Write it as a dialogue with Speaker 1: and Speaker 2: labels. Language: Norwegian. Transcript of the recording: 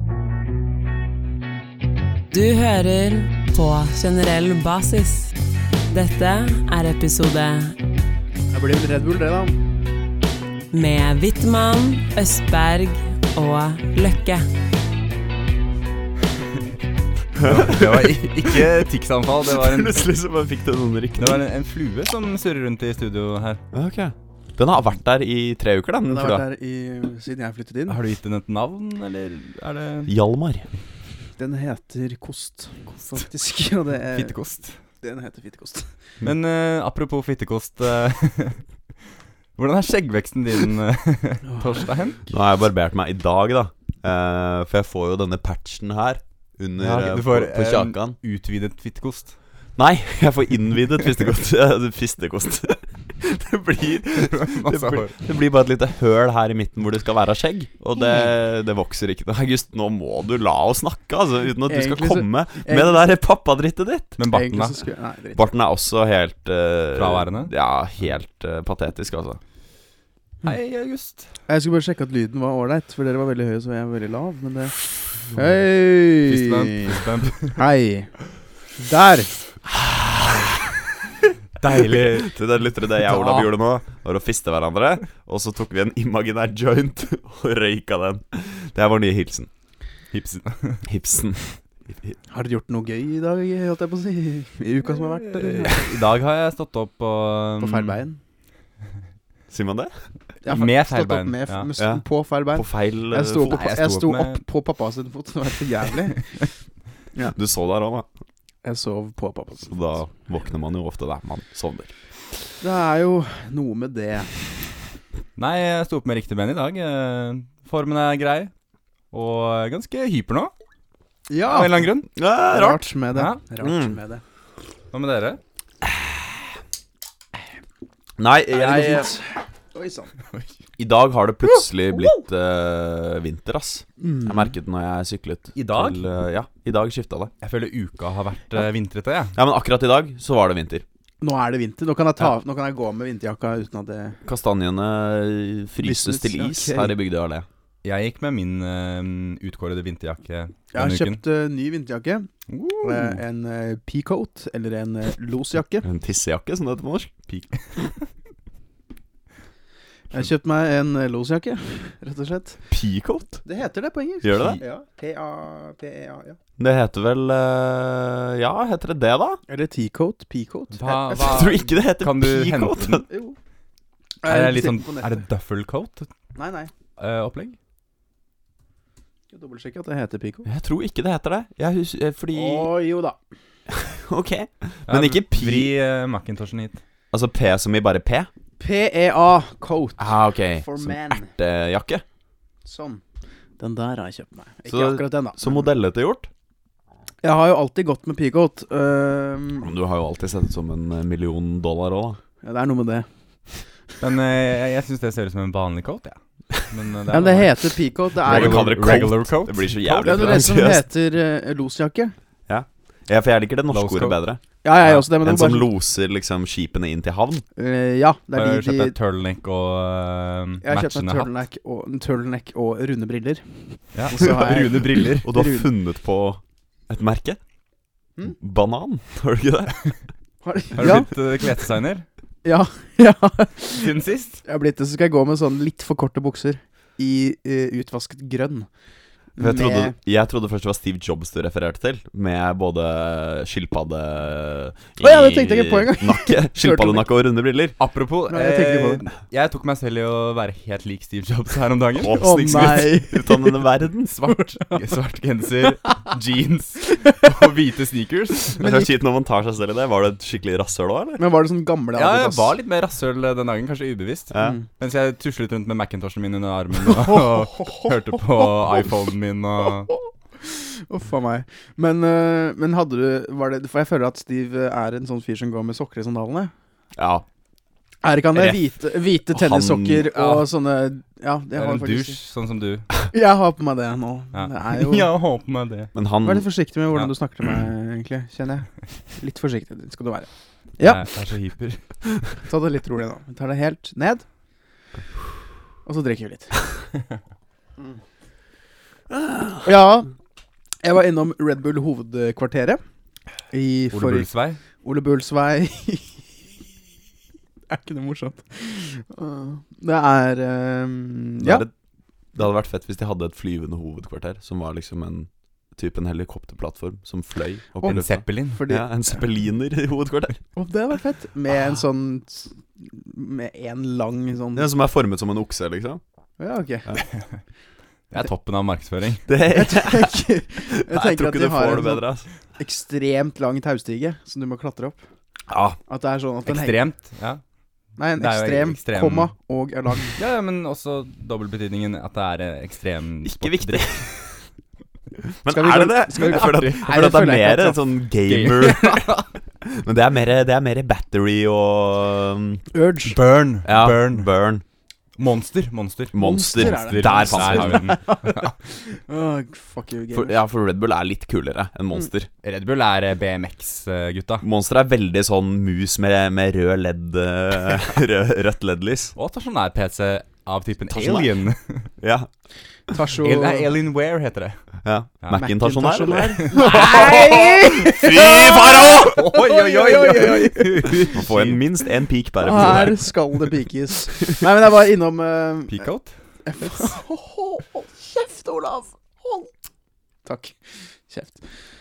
Speaker 1: Du hører på generell basis. Dette er episode
Speaker 2: Det blir vel Red Bull, det, da.
Speaker 1: med Wittmann, Østberg og Løkke.
Speaker 3: Det var i- ikke tics-anfall, det var en, det
Speaker 2: Plutselig så bare fikk du noen rykter.
Speaker 3: var en, en flue som surrer rundt i studio her.
Speaker 4: Ok Den har vært der i tre uker, den
Speaker 2: Den har
Speaker 4: flua.
Speaker 2: vært der i, siden jeg flyttet inn.
Speaker 3: Har du gitt den et navn, eller er det
Speaker 4: Hjalmar.
Speaker 2: Den heter Kost, faktisk. Og det
Speaker 3: Eh,
Speaker 2: er,
Speaker 3: fittekost?
Speaker 2: den heter Fittekost.
Speaker 3: Men eh, apropos fittekost eh, Hvordan er skjeggveksten din, eh, Torstein?
Speaker 4: Nå har jeg barbert meg i dag, da. Eh, for jeg får jo denne patchen her. Under
Speaker 3: Ja, du
Speaker 4: eh,
Speaker 3: får,
Speaker 4: på, på
Speaker 3: eh,
Speaker 4: kjakan.
Speaker 3: Utvidet fittekost.
Speaker 4: Nei, jeg får innvidet fistekost. Eh, fistekost. det, blir, det,
Speaker 3: Masse
Speaker 4: blir,
Speaker 3: hår.
Speaker 4: det blir bare et lite høl her i midten hvor det skal være skjegg. Og det, det vokser ikke. August, nå må du la oss snakke, altså. Uten at du skal
Speaker 2: Egentlig så-
Speaker 4: komme med det der pappadrittet ditt.
Speaker 3: Men barten, da?
Speaker 2: Egentlig så skulle- Nei, dritt.
Speaker 4: Barten er også helt eh,
Speaker 3: Fraværende?
Speaker 4: Ja, helt eh, patetisk, altså.
Speaker 3: Hei, August.
Speaker 2: Jeg skulle bare sjekke at lyden var ålreit, for dere var veldig høye, så jeg var veldig lav. Men det Hei!
Speaker 3: Fistbump.
Speaker 2: Hei. Der!
Speaker 3: Deilig.
Speaker 4: Til dere lyttere, det jeg og
Speaker 3: Da.
Speaker 4: Olav gjorde nå, var å fiste hverandre, og så tok vi en imaginær joint og røyka den. Det er vår nye hilsen.
Speaker 3: Hipsen.
Speaker 4: Hipsen.
Speaker 2: Har dere gjort noe gøy i dag, holdt jeg på å si? I uka som har vært? Eller?
Speaker 3: I dag har jeg stått opp og
Speaker 2: På feil bein?
Speaker 4: Sier man det?
Speaker 2: Jeg har
Speaker 3: Med
Speaker 2: stått
Speaker 3: feil
Speaker 2: opp
Speaker 3: bein,
Speaker 2: Med,
Speaker 3: ja.
Speaker 2: med, s-
Speaker 4: Ja.
Speaker 2: På feil bein.
Speaker 4: På feil eh,
Speaker 2: Jeg sto opp,
Speaker 4: fot.
Speaker 2: på,
Speaker 3: Nei, jeg
Speaker 2: jeg
Speaker 3: sto
Speaker 2: sto
Speaker 3: opp med-
Speaker 2: opp på pappa sin fot. Det var helt jævlig.
Speaker 4: Du så der òg, da.
Speaker 2: Jeg sov på pappa sin
Speaker 4: Så da våkner man jo ofte der man sovner.
Speaker 2: Det er jo noe med det.
Speaker 3: Nei, jeg sto opp med riktig ben i dag. Eh, Formen er grei. Og ganske hyper nå,
Speaker 2: Ah.
Speaker 3: av en eller annen grunn.
Speaker 4: Ja, rart.
Speaker 2: Rart med det.
Speaker 3: Ja.
Speaker 2: Rart
Speaker 4: Mm.
Speaker 2: med det.
Speaker 3: Hva med dere?
Speaker 4: Nei,
Speaker 2: Nei,
Speaker 4: jeg
Speaker 2: Oi sånn. sann.
Speaker 4: I dag har det plutselig blitt eh, vinter, ass. Jeg merket det når jeg syklet.
Speaker 3: I dag?
Speaker 4: Til, eh, ja, i dag skifta det.
Speaker 3: Jeg føler uka har vært eh, vintrete, jeg.
Speaker 4: Ja, men akkurat i dag så var det vinter.
Speaker 2: Nå er det vinter. Nå kan jeg, ta, nå kan jeg gå med vinterjakka uten at det
Speaker 4: Kastanjene eh, fryses
Speaker 2: Visnes,
Speaker 4: til is
Speaker 2: ok.
Speaker 4: her i Bygdøy allé.
Speaker 3: Jeg gikk med min eh, utkårede vinterjakke
Speaker 2: Jeg har
Speaker 3: denne uken.
Speaker 2: kjøpt eh, ny vinterjakke.
Speaker 3: Uh,
Speaker 2: eh, En eh, peacoat, eller en eh, losjakke.
Speaker 4: En tissejakke, som det heter på norsk.
Speaker 2: Jeg har kjøpt meg en eh, losjakke, rett og slett.
Speaker 4: Peacoat?
Speaker 2: Det heter det på engelsk.
Speaker 4: Gjør det det?
Speaker 2: Ja. P-a-p-e-a, E ja.
Speaker 4: Det heter vel eh, Ja, heter det det, da?
Speaker 2: Eller teacoat. Peacoat.
Speaker 3: Hva-
Speaker 2: Jeg- jeg-
Speaker 3: hva-
Speaker 4: Jeg tror ikke det heter
Speaker 3: Kan du
Speaker 4: peacoat.
Speaker 3: hente den?
Speaker 2: Jo.
Speaker 3: Er det,
Speaker 2: Jeg
Speaker 3: litt sånn,
Speaker 2: bestilte på
Speaker 3: er det
Speaker 2: nettet.
Speaker 3: duffel coat-opplegg?
Speaker 2: Nei, nei.
Speaker 4: eh,
Speaker 2: Skal dobbeltsjekke at det heter peacoat.
Speaker 4: Jeg tror ikke det heter det. Jeg hus eh, fordi
Speaker 2: Å jo da.
Speaker 4: Ok. Men ikke pi-
Speaker 3: Vri eh, Macintoshen hit.
Speaker 4: Altså P som i bare P?
Speaker 2: PEA-coat
Speaker 4: Ah, ok.
Speaker 2: E for
Speaker 4: Som
Speaker 2: man.
Speaker 4: ertejakke.
Speaker 2: Sånn. Den der har jeg kjøpt meg. Ikke
Speaker 4: Så-
Speaker 2: akkurat den, da.
Speaker 4: Så modellete gjort.
Speaker 2: Jeg har jo alltid gått med peacoat. Øhm,
Speaker 4: Men du har jo alltid sett ut som en eh, million dollar òg, da.
Speaker 2: ja, det er noe med det.
Speaker 3: Men eh, jeg, jeg syns det ser ut som en vanlig coat, jeg. Ja. Men eh, det
Speaker 2: Men det
Speaker 3: bare-
Speaker 2: heter peacoat. Det er
Speaker 4: Regular-
Speaker 2: jo
Speaker 4: kaller det coat.
Speaker 3: regular coat.
Speaker 4: Det blir så
Speaker 2: ja, det,
Speaker 4: jævlig
Speaker 2: er det som
Speaker 4: pretensiøst.
Speaker 2: heter eh, losjakke.
Speaker 4: Ja, for jeg liker det norske
Speaker 3: Lowscope.
Speaker 4: ordet bedre.
Speaker 2: Ja, jeg gjør også det, men
Speaker 4: En
Speaker 2: det er
Speaker 4: som
Speaker 2: bare
Speaker 4: loser liksom skipene inn til havn.
Speaker 2: Eh, Ja, det
Speaker 3: Bare
Speaker 2: er de,
Speaker 3: kjøpt
Speaker 2: de
Speaker 3: deg turtleneck og eh,
Speaker 2: Jeg har kjøpt meg
Speaker 3: matchende hatt.
Speaker 2: turtleneck og, en turtleneck og runde briller.
Speaker 3: Ja.
Speaker 2: Og så har jeg-
Speaker 3: Rune briller.
Speaker 4: Og du har
Speaker 2: Rune.
Speaker 4: funnet på et merke?
Speaker 2: Mm.
Speaker 4: Banan, har du ikke det?
Speaker 2: Har,
Speaker 3: Har du
Speaker 2: ja,
Speaker 3: blitt eh, klesdesigner
Speaker 2: ja, ja. Jeg
Speaker 3: siden sist?
Speaker 2: har blitt det, så skal jeg gå med sånn litt for korte bukser i eh, utvasket grønn.
Speaker 4: For Jeg trodde,
Speaker 2: Med-
Speaker 4: jeg trodde først det var Steve Jobs du refererte til, med både skilpadde
Speaker 2: Å ja, det tenkte jeg ikke på engang.
Speaker 4: Nakke, Skilpaddenakke og runde briller.
Speaker 3: Apropos,
Speaker 2: Nei, jeg tenkte ikke på
Speaker 3: eh, jeg tok meg selv i å være helt lik Steve Jobs her om dagen.
Speaker 4: Å,
Speaker 2: Å
Speaker 4: snikskryt.
Speaker 2: nei!
Speaker 4: Ut av denne verden.
Speaker 3: Svart, svart genser, jeans og hvite sneakers.
Speaker 4: Det er så kjipt når man tar seg selv i det. Var du et skikkelig rasshøl òg, eller?
Speaker 2: Men var det sånn
Speaker 3: Ja,
Speaker 2: gamle
Speaker 3: jeg
Speaker 2: Adidas?
Speaker 3: var litt mer rasshøl eh, den dagen, kanskje ubevisst.
Speaker 4: Ja.
Speaker 2: Mm.
Speaker 3: Mens jeg tuslet rundt med Macintoshen min under armen og, og hørte på iPhonen min og
Speaker 2: Uff a meg. Men, øh, men hadde du var det, For jeg føler at Steve er en sånn fyr som går med sokker i sandalene.
Speaker 4: Ja.
Speaker 2: Er ikke han det?
Speaker 4: Ref.
Speaker 2: Hvite, hvite tennissokker
Speaker 3: Han- ja.
Speaker 2: og sånne Ja, det
Speaker 3: Det
Speaker 2: har
Speaker 3: er en
Speaker 2: han
Speaker 3: dusj,
Speaker 2: faktisk.
Speaker 3: sånn som du.
Speaker 2: Jeg har på meg det nå.
Speaker 3: Ja.
Speaker 2: Det er jo
Speaker 3: Ja, håper meg det.
Speaker 4: Men han
Speaker 2: Vær litt forsiktig med
Speaker 3: Ja.
Speaker 2: hvordan du snakker til meg, egentlig. Kjenner jeg. Litt forsiktig skal du være. Ja.
Speaker 3: Jeg er så hyper.
Speaker 2: Ta det litt rolig nå. Vi tar det helt ned. Og så drikker vi litt. Ja, jeg var innom Red Bull hovedkvarteret i
Speaker 3: Ole
Speaker 2: forrige
Speaker 3: Bulsvei.
Speaker 2: Ole Bulls vei. er ikke det morsomt? Uh, Det er ehm,
Speaker 4: Det,
Speaker 2: Ja.
Speaker 4: er et- det hadde vært fett hvis de hadde et flyvende hovedkvarter, som var liksom en type en helikopterplattform som fløy opp i
Speaker 3: En
Speaker 4: lufta.
Speaker 3: Zeppelin.
Speaker 2: Fordi,
Speaker 4: Ja, en zeppeliner i hovedkvarter.
Speaker 2: Å, det hadde vært fett. Med en sånn Med en lang sånn
Speaker 4: Ja, som er formet som en okse, liksom.
Speaker 2: Ja, ok.
Speaker 3: Det er toppen av markedsføring.
Speaker 4: Det, jeg,
Speaker 2: tenker- Jeg tenker at
Speaker 4: tror ikke
Speaker 2: de
Speaker 4: du
Speaker 2: har
Speaker 4: får
Speaker 2: en
Speaker 4: det
Speaker 2: sånn
Speaker 4: bedre, altså.
Speaker 2: ekstremt lang taustige som du må klatre opp.
Speaker 4: Ja,
Speaker 2: At det er sånn at den henger
Speaker 3: Ekstremt. Ja.
Speaker 2: Nei, en
Speaker 3: Det er jo
Speaker 2: ekstrem,
Speaker 3: ekstrem-
Speaker 2: komma og er lang.
Speaker 3: ja, ja, men også dobbeltbetydningen at det er eh, ekstrem
Speaker 4: ikke viktig. Men
Speaker 2: Skal vi
Speaker 4: er
Speaker 2: gå-
Speaker 4: det det?
Speaker 2: skal vi
Speaker 4: Jeg føler at, jeg føler at det
Speaker 2: føler jeg
Speaker 4: er
Speaker 2: ikke
Speaker 4: mer
Speaker 2: at
Speaker 4: sånn gamer Men det er mer, det er mer battery og um,
Speaker 2: Urge.
Speaker 3: Burn.
Speaker 4: ja,
Speaker 3: Burn.
Speaker 4: burn.
Speaker 3: Monster. Monster.
Speaker 4: Monster.
Speaker 2: Monster er det.
Speaker 4: Der fant vi den.
Speaker 3: har vi den.
Speaker 2: Åh, fuck you,
Speaker 4: For,
Speaker 2: gamers.
Speaker 4: ja, for Red Bull er litt kulere enn Monster.
Speaker 3: Red Bull er eh, BMX-gutta.
Speaker 4: Monster er veldig sånn mus med, med rød ledd eh, rød, Rødt leddlys.
Speaker 3: Og stasjonær-PC av typen
Speaker 4: Stasjonær.
Speaker 3: Alien.
Speaker 4: Ja.
Speaker 2: Tasho
Speaker 3: Al- Nei, Alienware heter det.
Speaker 4: ja.
Speaker 3: Ja.
Speaker 4: Macintosh og der, eller?
Speaker 2: Nei!
Speaker 4: Fy faro!
Speaker 3: Oi,
Speaker 4: Må få en, minst én peak per
Speaker 2: Her
Speaker 4: episode.
Speaker 2: skal det pikes. Nei, men jeg var innom eh,
Speaker 3: Peakout?
Speaker 2: Hold kjeft, Olav! Hold Takk. Kjeft.